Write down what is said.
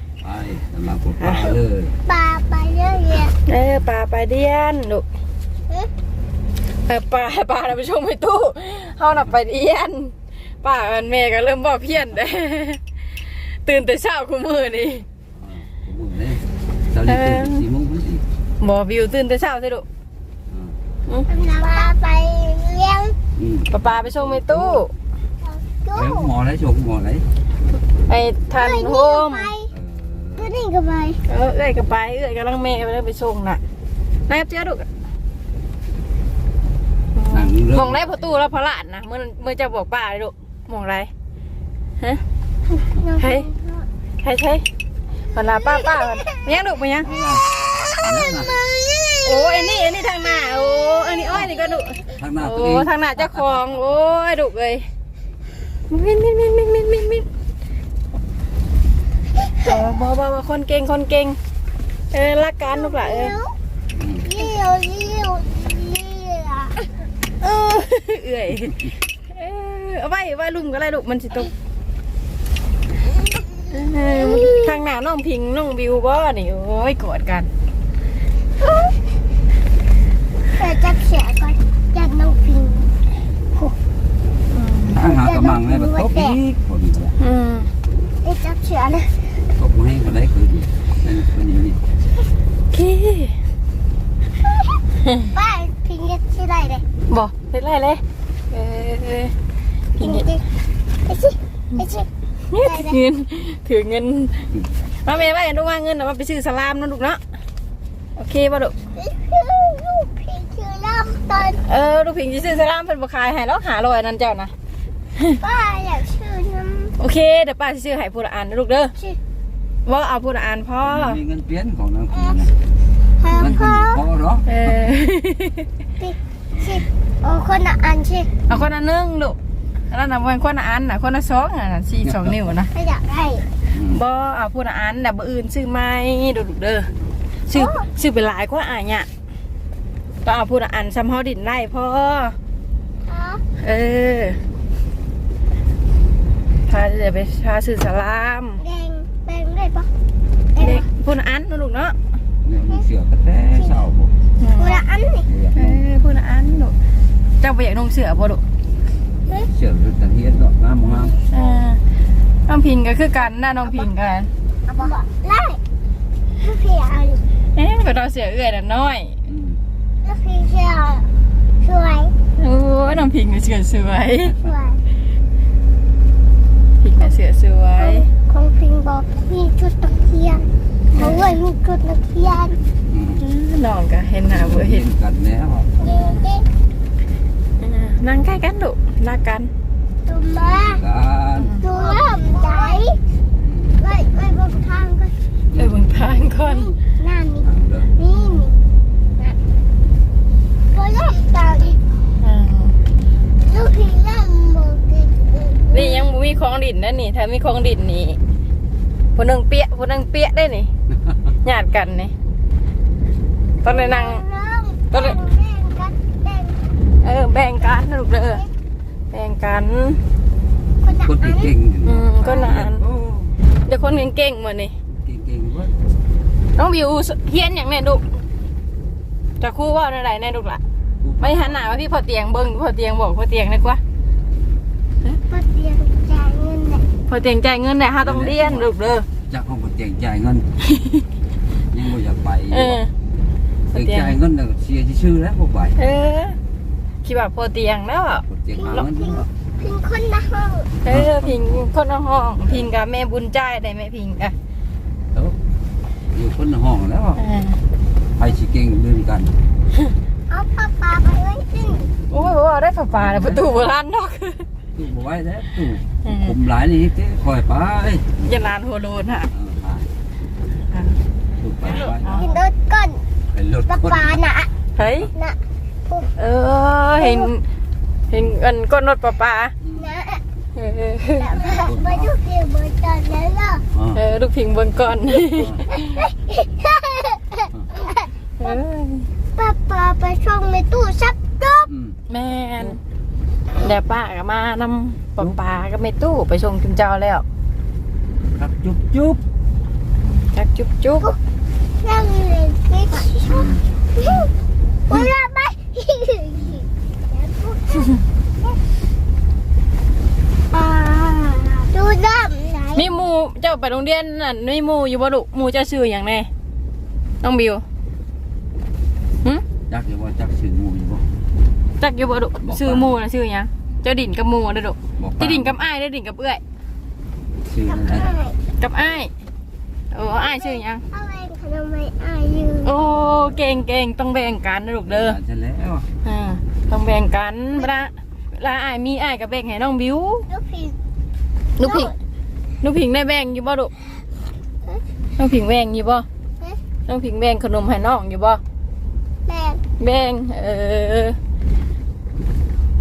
มาปลาเลยปลาไปเยอะแยะเออปลาปลาเดียนลูกเอ๊ะเออปลาปลาเราไปชมไปตู้เฮาน่ะไปเดียนป้าอันแม่ก็เริ่มบอกเพี้ยนเด้ตื่นแต่เช้าคุมือนี่มึงเลยเจ้านี่ตื่นสี่โมงพอดีหมอวิวตื่นแต่เช้าสิลูกกำลังปลาไปเลี้ยงอืมปลาปลาไปชมไปตู้ตู้แล้วหมออะไรชงหมออะไรไอ้ทันโฮมไปตัวนี้ ก็ไปเออเอ้ยก็ไปเอ้ยกำลังแม่ไปเลยไปส่งน่ะนายเจ้าลูกนั่งเรื่มองไรประตูแล้วพระหลานนะเมื่อเมื่อจะบอกป้าเลยลูกมองไรฮะใครใช่ใช่พลาป้าป้ามันมายังลูกมายัง โอ้ไอ้นี่ไอ้นี่ทางหน้าโอ้ไอ้นี่อ้อยนี่ก็ดุ ทางหน้าตัวโอ้เองทางหน้าเจ้าของ โอ้ยดุเลยมินมินมินมินมินมินมิน เออบ่บ่บ่คนเก่งคนเก่ง เออรักกันลูกหล่ะเออเลี้ยวเลี้ยวเลี้ยวเออเอื่อยเออเอาไว้ไว้ลุ่มก็ได้ลูกมันสิตกเออทางหน้าน้องพิงน้องบิวบ่นี่โอ้ยกอดกันแต่จับเสียก่อนจับน้องพิงทางหากำลังเลยมันตกอีกคนก็ได้อืมจับเสียนะ ตกให้ก็ได้คืนนั่นคนนี้นี่โอเคป้าพิงจะที่ไรเลยบ่ได้ไรเลยเออพิงจะไอ้ชิไอ้ชิเนี่ยถือเงินถือเงินมาเมย์ว่าเห็นลูกว่าเงินเอามาไปซื้อสลามนะลูกเนาะโอเคป่ะลูกลูกพิงคือลำตอนเออลูกพิงจะซื้อสลามเป็นบขายให้แล้วหาลอยนั่นเจ้านะป้าอยากชื่อน้โอเคเดี๋ยวป้าสิซื้อให้พูดอ่านนะลูกเด้อำชื่อ ว่าเอาพูดอ่านพ่อมีเงินเปลี่ยนของนางผีนะหาเงินพ่อพอหรอเออชื่อโอ้คนละอันชื่อเอาคนละหนึ่งลูกอันนั้นนะเป็นคนละอันนะคนละสองอะสี่สองนิ้วนะไม่อยากได้บ่เอาพูดอ่านแต่บ่อื่นซื้อไหมดูลูกเด้อซื้อซื้อเป็นหลายกว่าอ่านเนี่ยต้องเอาพูดอ่านซ้ำเฮาดินไล่พ่ออ๋อเออพาจะไปพาสื่อสลามแดงแดงได้ปะ เด็ก พูดอันนะลูกเนาะเนี่ยเสือกระแทเศร้าบ่คนละอันนี่เออพูดอันลูกเจ้าไปอยากนงเสือบ่ลูกเสือกตะเฮียนดอกงามงามเออน้องพิงก็คือกันนะน้องพิงกันเอาปะไล่ลูกพี่เอาดิเอ๊ะก็เราเสือเอื้อยน่ะน้อยลูกพี่เชื่อสวยโอ้ยน้องพิงก็เสือสวยสวยพิงก็เสือสวยของพิงบอกมีชุดนักเรียน เขาเว้ยมีชุดนักเรียนอืมน้องก็เห็นหน้าบ่เห็เห็นนกันแล้วเด็กเด็กเออนั่งใกล้กันลูกรักกันตัวมาการตัวลำใจไว้ไว้บนทางก็เออเบิ่งทางก่อนหน้านี่ทางเด้อนี่นี่ตัวลำใจอ่าลูกพี่ลำบอกเด็กนี่ยังบ่มีของดินนะนี่ถ้ามีของดินนี่ผู้หนึงเปียผู้หนึงเปียได้นี่ ญาติกันนี่ตอนเลยนั่ง ก็เลยแบ่งกันแบ่งเออ แบ่งกันนะลูกเด้อแบ่งกันคนละคนอันเก่งอืมก็นานโอ้เดี๋ยวคนเก่งๆมานี่เก่งๆเว้ยน้องบิวเฮียนอย่างแน่ลูกจะครู่ว่าอะไรแน่ลูกล่ะ ไม่หันหน้ามาพี่พอเตียงเบิ้งพอเตียงบอกพอเตียงนะกว่ามาเตียงจ่ายเงินแหละพอเตียงจ่ายเงินได้ห้าต้องเรียนลูกเด้อจากห้องคนเก่งจ่ายเงิน ยังบ่อยากไปเออพอเก่งเตียงจ่ายเงินน่ะเสียชื่อแล้วบ่ไปเออคิดว่าพอเตียงแล้วอะคนเก่งหาเงินเนาะพิงคนละห้องเออพิงคนละห้อง พิงกับแม่บุญจ่ายได้ไหมพิงกะเอ้าอยู่คนละห้องแล้วอ่าใครสิเก่งลืมกันเอาปลาปลาไปไว้ขึ้นโอ้ยว่าได้ฝาปลาเลยประตูโบราณนอกตู้บ่ไหว้แล้วตู้อืมผมหลายนี่ที่คอยไปอย่าลานหัวโลนค่ะ เออไป อ่า ตู้ไปไป กินรถก่อนเป็นรถปลาคนปลาน่ะเฮ้ยน่ะเออเห็นเห็นเงินก้นรถปลาปลาน่ะเออแบบมาดูเกี่ยวบนจอนแล้วเหรออ๋อเออลูกพิงเบนก่อนเออปลาปลาไปช่องในตู้ซักจบอืมแม่นเดี๋ยวป้าก็มานำปลาปลาก็ไม่ตู้ไปชงจุมเจ้าแล้วครับจุ๊บจุ๊บจักจุ๊บจุ๊บ นั่งเล่นกิ๊กเวลาไปปลาดูดำไหนมีหมูเจ้าไปโรงเรียนนั่นมีหมูอยู่บ่ลูกหมูเจ้าชื่ออย่างแน่น้องบิวหึจักอยู่ว่าจักสื่อหมูอยู่บ่ จักอยู่บ่ลูกบอกชื่อหมูนะชื่อหยังเจ้าดินกับหมูเด้อลูกบอกเจ้าดินกับอ้ายเด้อดินกับเอื้อย สื่อนั่นแหละกับอ้าย เอออ้ายชื่อหยัง เอาเองขนมไม่อายุโอ้เก่งเก่งต้องแบ่งกันนะลูกเด้อ ฉันแล้วอ่าต้องแบ่งกันเวลาเวลาอ้ายมีอ้ายก็แบ่งให้น้องบิวลูกผีลูกผิงลูกผิงได้แบ่งอยู่บ่ลูกน้องผิงแบ่งอยู่บ่น้องผิงแบ่งขนมให้น้องอยู่บ่แม่แบ่งเออ